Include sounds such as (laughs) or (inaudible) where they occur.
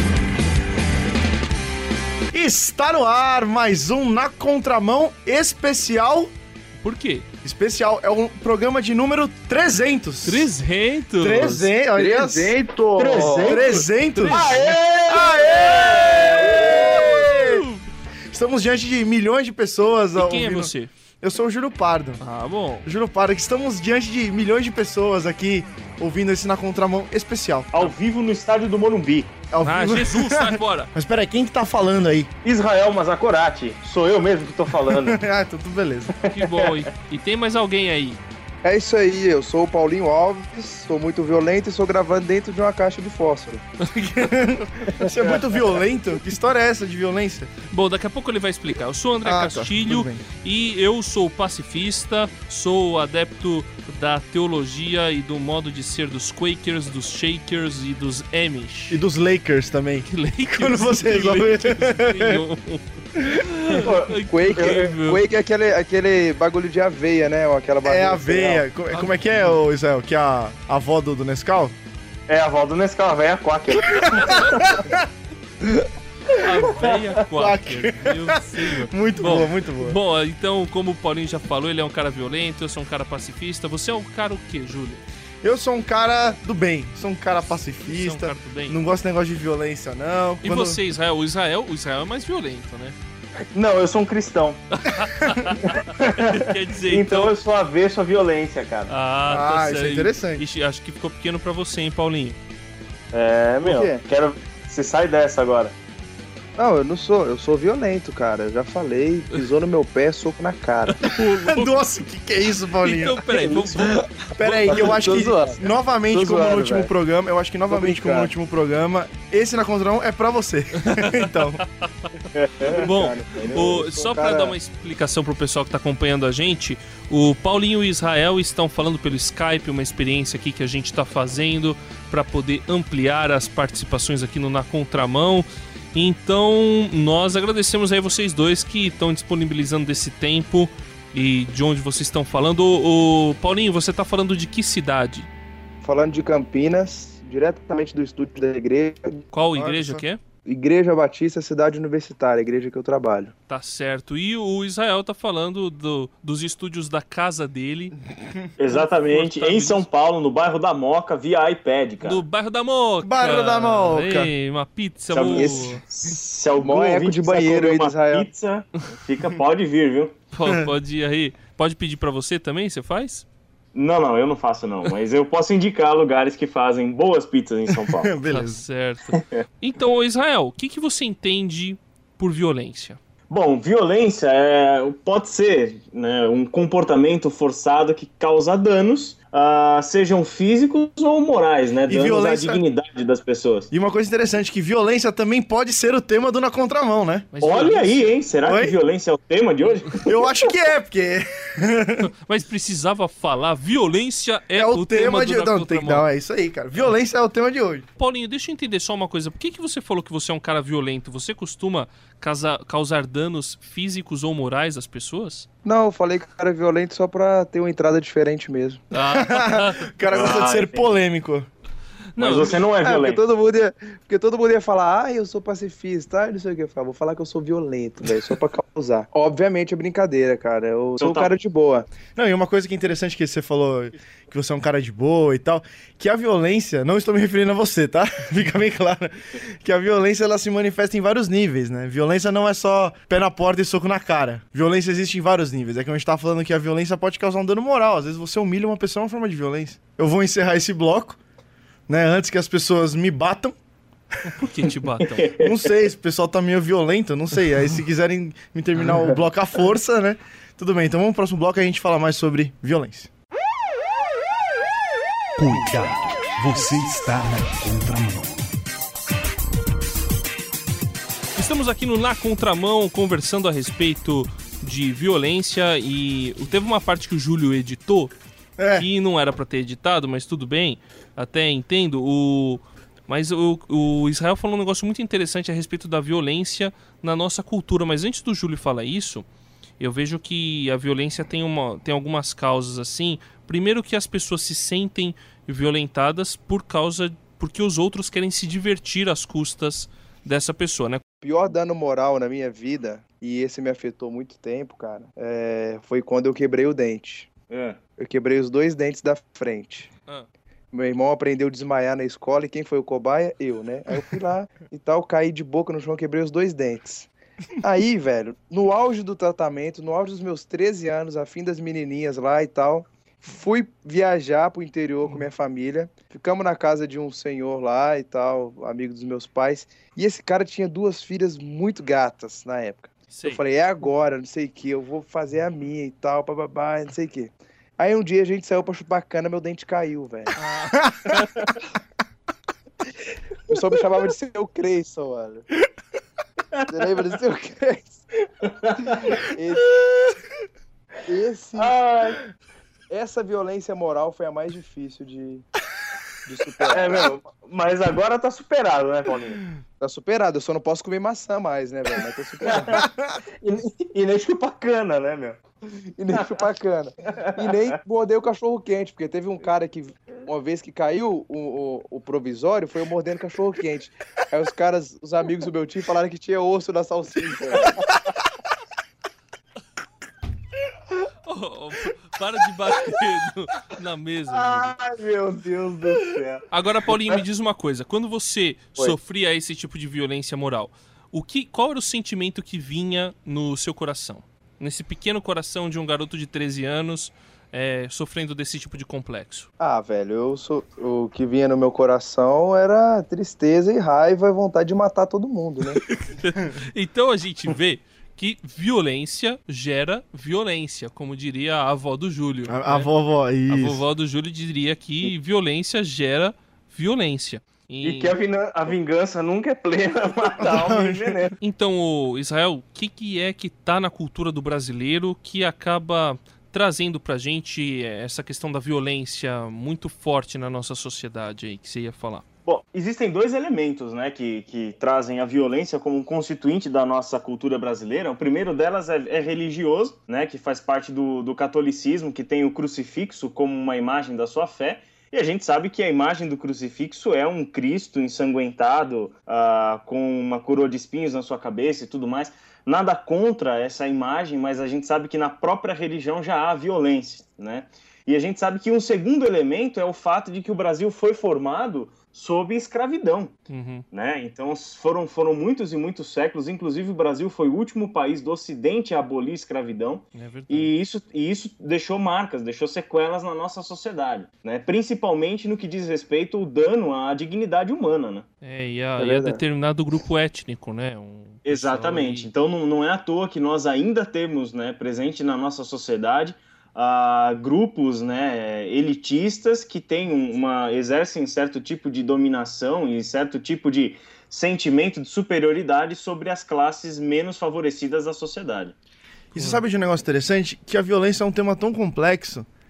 Está no ar mais um Na Contramão especial. Por quê? Especial, é o programa de número 300. 300? 300, olha. 300! 300. Aê! Aê! Estamos diante de milhões de pessoas. E quem é você? Eu sou o Júlio Pardo. Ah, bom. Júlio Pardo, que estamos diante de milhões de pessoas aqui ouvindo esse Na Contramão especial. Ao vivo no estádio do Morumbi. Ao Ah, vivo. Jesus, sai (laughs) fora. Mas peraí, quem que tá falando aí? Israel Mazakorati. Sou eu mesmo que tô falando. (laughs) ah, tudo beleza. Que bom. E, e tem mais alguém aí? É isso aí, eu sou o Paulinho Alves, sou muito violento e sou gravando dentro de uma caixa de fósforo. (laughs) Você é muito violento? Que história é essa de violência? Bom, daqui a pouco ele vai explicar. Eu sou o André Ah, tá, Castilho bem. e eu sou pacifista, sou adepto da teologia e do modo de ser dos Quakers, dos Shakers e dos Amish. E dos Lakers também. (laughs) Lakers? Quando você (laughs) resolve- Nenhum. Quake, Incrível. Quake é aquele, aquele bagulho de aveia, né? Ou aquela É aveia. Co- Como é que é, ô Israel? Que é a a avó do, do Nescau? É a avó do Nescau, a velha Quaker. (laughs) A velha Quaker. Meu senhor. Muito Bom, boa, muito boa. Bom, então, como o Paulinho já falou, ele é um cara violento, eu sou um cara pacifista. Você é um cara o quê, Júlio? Eu sou um cara do bem, sou um cara Você é um pacifista. cara do bem? Não gosto de negócio de violência, não. E Quando- você, Israel? O Israel, o Israel é mais violento, né? Não, eu sou um cristão. (laughs) Quer dizer, Então então... eu sou avesso à violência, cara. Ah, tá Ah, isso é interessante. Ixi, acho que ficou pequeno pra você, hein, Paulinho? É, meu. quê? Quero. Você sai dessa agora. Não, eu não sou, eu sou violento, cara. Eu já falei, pisou no meu pé, soco na cara. (laughs) Nossa, o que, que é isso, Paulinho? Então, peraí, vamos... vamos- Pera aí, eu acho que zoando. novamente, como no último velho. programa, eu acho que novamente, como no último programa, esse na Contramão é pra você. (laughs) então, Bom, Cara, o- só pra cara- dar uma explicação pro pessoal que tá acompanhando a gente, o Paulinho e o Israel estão falando pelo Skype, uma experiência aqui que a gente tá fazendo pra poder ampliar as participações aqui no Na Contramão. Então, nós agradecemos aí vocês dois que estão disponibilizando desse tempo e de onde vocês estão falando. O, Paulinho, você tá falando de que cidade? Falando de Campinas, diretamente do estúdio da igreja, Qual igreja só. que é? Igreja Batista Cidade Universitária, a igreja que eu trabalho. Tá certo. E o Israel tá falando do- dos estúdios da casa dele, (laughs) Exatamente. Em. São Paulo, no bairro da Moca, via iPad, cara. do bairro da Moca. Bairro da Moca. Ei, uma pizza Se boa. esse- Se algum Mó eco ouvinte de banheiro aí do uma Israel. pizza, fica, pode vir, viu? (laughs) Pô, Pode ir aí. Pode pedir pra você também? Você faz? Não, não, eu não faço não, mas eu posso indicar lugares que fazem boas pizzas em São Paulo. (laughs) Tá beleza. certo. Então, Israel, o que, que você entende por violência? Bom, violência é, pode ser né, um comportamento forçado que causa danos, ah, sejam físicos ou morais, né? E Danos violência- à dignidade das pessoas. E uma coisa interessante, que violência também pode ser o tema do Na Contramão, né? Mas Olha violência- aí, hein? Será Oi? que violência é o tema de hoje? (laughs) Eu acho que é, porque (laughs) Mas precisava falar, violência é, é o, tema, de... do Na Não, tem que é isso aí, cara. Violência é o tema de hoje. Paulinho, deixa eu entender só uma coisa. Por que, que você falou que você é um cara violento? Você costuma causar danos físicos ou morais às pessoas? Não, eu falei que o cara é violento só pra ter uma entrada diferente mesmo. Ah, (laughs) O cara gosta de Ah, ser entendi. polêmico. Mas não, você não é (laughs) É, porque violento. todo mundo ia, porque todo mundo ia falar, ah, eu sou pacifista, ah, não sei o que. Eu falava, vou falar que eu sou violento, velho, só pra causar. (laughs) Obviamente é brincadeira, cara. Eu sou um tá. cara de boa. Não, e uma coisa que é interessante que você falou, que você é um cara de boa e tal, que a violência, não estou me referindo a você, tá? (laughs) Fica bem claro. Que a violência, ela se manifesta em vários níveis, né? Violência não é só pé na porta e soco na cara. Violência existe em vários níveis. É que a gente tá falando que a violência pode causar um dano moral. Às vezes você humilha uma pessoa é uma forma de violência. Eu vou encerrar esse bloco, né? Antes que as pessoas me batam. por que te batam? (laughs) Não sei, se o pessoal tá meio violento, não sei. Aí se quiserem me terminar o bloco à força, né? Tudo bem, então vamos pro próximo bloco e a gente fala mais sobre violência. Cuidado, você está na contramão. Estamos aqui no Na Contramão conversando a respeito de violência e teve uma parte que o Júlio editou É. que não era pra ter editado, mas tudo bem, até entendo. O mas o, o Israel falou um negócio muito interessante a respeito da violência na nossa cultura. Mas antes do Júlio falar isso, eu vejo que a violência tem, uma, tem algumas causas assim. Primeiro que as pessoas se sentem violentadas por causa porque os outros querem se divertir às custas dessa pessoa, né? pior dano moral na minha vida, e esse me afetou muito tempo, cara, é, foi quando eu quebrei o dente. É. Eu quebrei os dois dentes da frente. Ah. Meu irmão aprendeu a desmaiar na escola e quem foi o cobaia? Eu, né? Aí eu fui lá e tal, caí de boca no chão, quebrei os dois dentes. Aí, (laughs) velho, no auge do tratamento, no auge dos meus 13 anos, a fim das menininhas lá e tal, fui viajar pro interior com minha família. Ficamos na casa de um senhor lá e tal, amigo dos meus pais. E esse cara tinha duas filhas muito gatas na época. Sei. Eu falei, é agora, não sei o que, eu vou fazer a minha e tal, bababá, não sei o que. Aí um dia a gente saiu pra chupar cana, meu dente caiu, velho. (laughs) O pessoal me chamava de seu Creyson, mano. Você lembra do seu Creyson? Esse, esse- Ai, essa violência moral foi a mais difícil de, de superar. é, meu, mas agora tá superado, né, Paulinho? Tá superado, eu só não posso comer maçã mais, né, velho? Mas tá superado. (laughs) E, e nem chupa cana, né, meu? E nem chupar cana. E nem morder o cachorro quente, porque teve um cara que, uma vez que caiu o, o, o provisório, foi eu mordendo cachorro quente. Aí os caras, os amigos do meu tio, falaram que tinha osso na salsicha. Para de bater (laughs) no- na mesa. Ai, meu Deus do céu. Agora, Paulinho, me diz uma coisa. Quando você Oi. sofria esse tipo de violência moral, o que, qual era o sentimento que vinha no seu coração? Nesse pequeno coração de um garoto de 13 anos é, sofrendo desse tipo de complexo. Ah, velho, eu sou, o que vinha no meu coração era tristeza e raiva e vontade de matar todo mundo, né? (laughs) Então a gente vê que violência gera violência, como diria a avó do Júlio. A, né? a vovó, A isso. vovó do Júlio diria que violência gera violência. E que a, a vingança nunca é plena, (laughs) mata a alma e envenena. Então, Israel, o que, que é que tá na cultura do brasileiro que acaba trazendo pra gente eh, essa questão da violência muito forte na nossa sociedade aí, que você ia falar? Bom, existem dois elementos né, que, que trazem a violência como um constituinte da nossa cultura brasileira. O primeiro delas é, é religioso, né, que faz parte do, do catolicismo, que tem o crucifixo como uma imagem da sua fé. E a gente sabe que a imagem do crucifixo é um Cristo ensanguentado, ah, com uma coroa de espinhos na sua cabeça e tudo mais. Nada contra essa imagem, mas a gente sabe que na própria religião já há violência, né? E a gente sabe que um segundo elemento é o fato de que o Brasil foi formado sob escravidão, Uhum. né? Então foram, foram muitos e muitos séculos, inclusive o Brasil foi o último país do Ocidente a abolir a escravidão, É e isso, e isso deixou marcas, deixou sequelas na nossa sociedade, né? Principalmente no que diz respeito ao dano à dignidade humana, né? É, e a, É e a determinado grupo étnico, né? Um Exatamente. Então não, não é à toa que nós ainda temos, né, presente na nossa sociedade, ah, grupos, né, elitistas que têm um- uma exercem certo tipo de dominação e certo tipo de sentimento de superioridade sobre as classes menos favorecidas da sociedade. E você sabe de um negócio interessante? Que a violência é um tema tão complexo